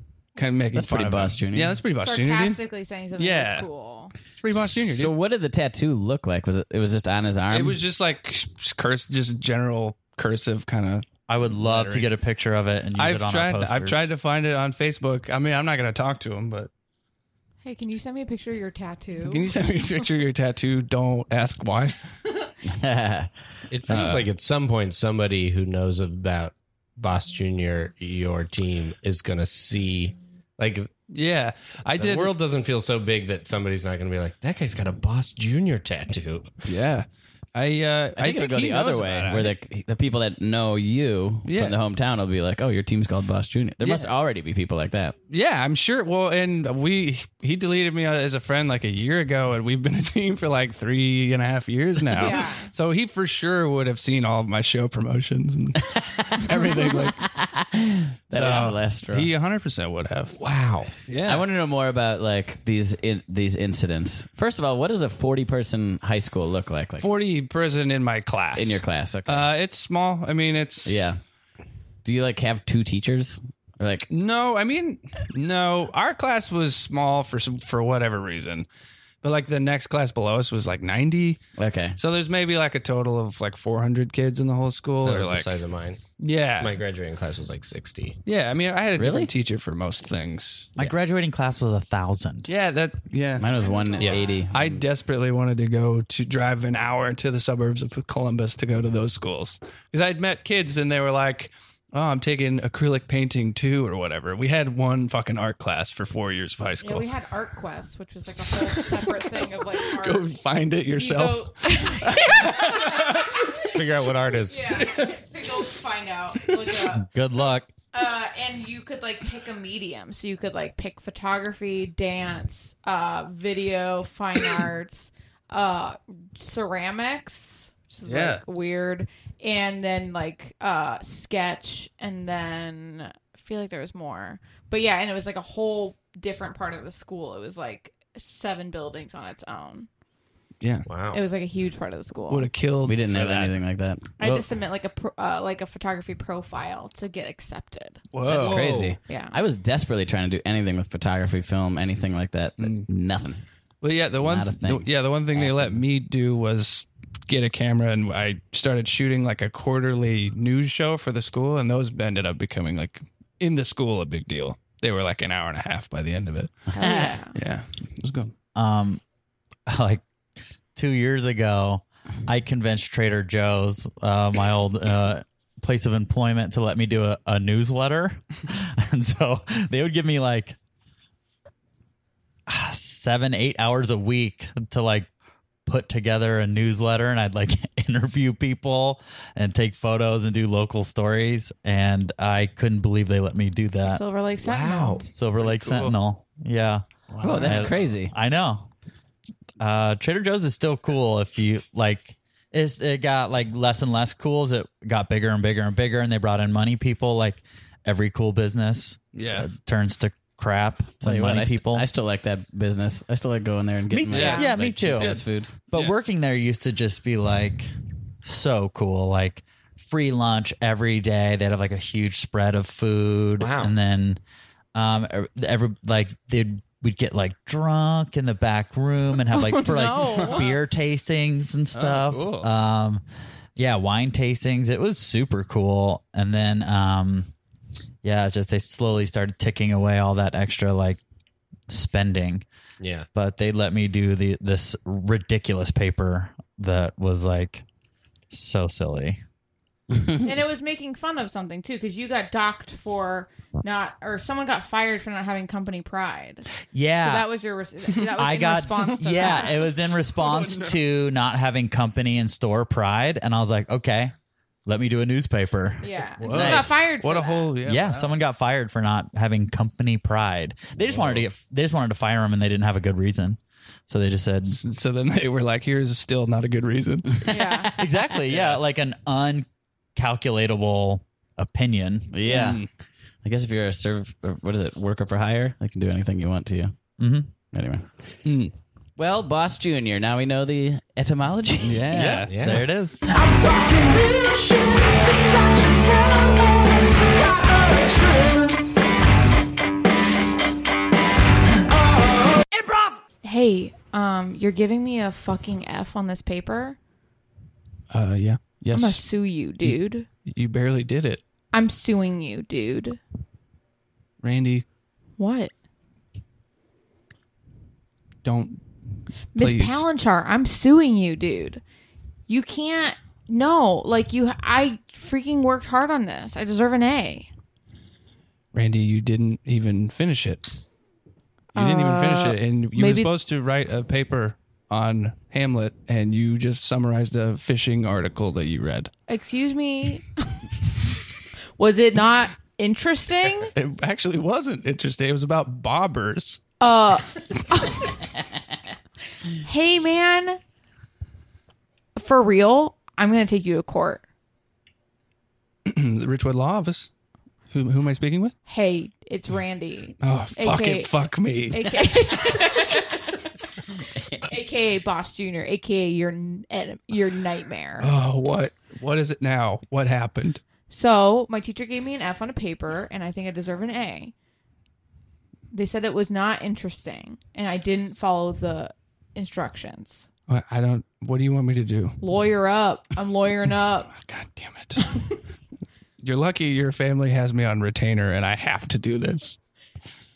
kind of making That's fun pretty of Boss him. Jr.. Yeah, that's pretty Boss Jr. Dude. Sarcastically saying something Yeah. is cool. That's pretty Boss Jr. Dude. So what did the tattoo look like? Was it? It was just on his arm. it was just like curse, just general cursive kind of. i would love to get a picture of it and use I've it on tried. our posters. I've tried to find it on Facebook. I mean, I'm not going to talk to him, but Hey, can you send me a picture of your tattoo? can you send me a picture of your tattoo? Don't ask why. It Uh, feels like at some point somebody who knows about Boss Junior, your team, is gonna see like Yeah, I the did. world doesn't feel so big that somebody's not gonna be like that guy's got a Boss Junior tattoo. yeah, I. Uh, I think, it'll go he the other knows way, about it. where the the people that know you Yeah. from the hometown will be like, "Oh, your team's called Boss Junior." There must already be people like that. Yeah, I'm sure. Well, and we he deleted me as a friend like a year ago, and we've been a team for like three and a half years now. Yeah. So he for sure would have seen all of my show promotions and everything. Like That So, was the last straw. he 100 percent would have. Wow. Yeah, I want to know more about like these in, these incidents. First of all, what does a forty person high school look like? Like 40 person in my class. in your class? Okay. uh, it's small. I mean, it's yeah. Do you like have two teachers? Or, like No, I mean, no. Our class was small for some, for whatever reason, but like the next class below us was like 90. okay, So there's maybe like a total of like 400 kids in the whole school. That or was like, the size of mine. yeah, My graduating class was like sixty. Yeah, I mean, I had a Really? different teacher for most things. my graduating class was a thousand Yeah, that yeah. mine was one eighty. I desperately wanted to go to drive an hour to the suburbs of Columbus to go to those schools because I'd met kids and they were like, "Oh, I'm taking acrylic painting too" or whatever. We had one fucking art class for four years of high Yeah, school. we had Art Quest, which was like a whole separate thing of like art. go find it You yourself. go- Figure out what art is. yeah, go find out. Look it up. good luck Uh, and you could like pick a medium, so you could like pick photography, dance, uh, video, fine arts, uh, ceramics, which is Yeah. like weird, and then like uh sketch, and then I feel like there was more, but yeah, and it was like a whole different part of the school. It was like seven buildings on its own. Yeah. It was like a huge part of the school. Would have killed. We didn't for have that. anything like that. I had to submit like a pro- uh, like a photography profile to get accepted. Whoa. That's crazy. Yeah. I was desperately trying to do anything with photography, film, anything like that. but Mm. Nothing. Well, yeah, the one, Not a the- thing. yeah, the one thing they let me do was get a camera, and I started shooting like a quarterly news show for the school, and those ended up becoming like in the school a big deal. They were like an hour and a half by the end of it. yeah. Yeah, it was good. um like two years ago i convinced trader joe's uh, my old uh, place of employment to let me do a, a newsletter and so they would give me like ah, seven eight hours a week to like put together a newsletter and i'd like interview people and take photos and do local stories and i couldn't believe they let me do that Silver Lake Sentinel. silver lake sentinel yeah Oh, that's I- crazy. I know. Uh, Trader Joe's is still cool if you like. It's, it got like less and less cool as it got bigger and bigger and bigger, and they brought in money people. Like every cool business, Yeah. uh, turns to crap. It's Tell like you what, money I st- people. I still like that business. I still like going there and getting too. my, Yeah, like, me cheap too. Fast food. but working there used to just be like so cool, like free lunch every day. They'd have like a huge spread of food, Wow. and then um, every like they'd we'd get like drunk in the back room and have like for no. like beer tastings and stuff. cool. Um, yeah, wine tastings. It was super cool, and then um, yeah, just they slowly started ticking away all that extra like spending Yeah. but they let me do the this ridiculous paper that was like so silly. Mm-hmm. and it was making fun of something too because you got docked for not or someone got fired for not having company pride so Yeah. that was your res- that was I in got response to yeah, that. Oh, it was in response to not having company and store pride, and I was like, okay, let me do a newspaper. yeah and Whoa. someone got Nice. fired for What a that. whole yeah. Yeah, someone got fired for not having company pride. They just wanted to get they just wanted to fire him, and they didn't have a good reason, so they just said So then they were like, "Here's still not a good reason." yeah exactly, yeah, like an uncalculatable opinion. Yeah. I guess if you're a serv, or what is it, worker for hire, they can do anything you want to you. Mm-hmm. Anyway. Well, Boss Junior. Now we know the etymology. Yeah, Yeah. there it is. Improv! hey um you're giving me a fucking f on this paper Uh, yeah. i'm gonna Yes, sue you dude you barely did it, i'm suing you dude Randy. what Don't. Miss Please. Palanchar, I'm suing you, dude. You can't. No, like you, I freaking worked hard on this. I deserve an A. Randy, you didn't even finish it. You didn't even finish it, and you were maybe- supposed to write a paper on Hamlet, and you just summarized a fishing article that you read. Excuse me. Was it not interesting? It actually wasn't interesting. It was about bobbers. Hey, man. For real, I'm gonna take you to court. The Richwood Law Office. Who, who am I speaking with? Hey, it's Randy, Oh, fuck AKA it. Fuck me. aka, AKA Boss Junior, aka your n- your nightmare. oh, what? What is it now? What happened? So my teacher gave me an F on a paper, and I think I deserve an A. They said it was not interesting, and I didn't follow the instructions. What- I don't. What do you want me to do? Lawyer up. I'm lawyering up. Oh, God damn it. You're lucky your family has me on retainer and I have to do this.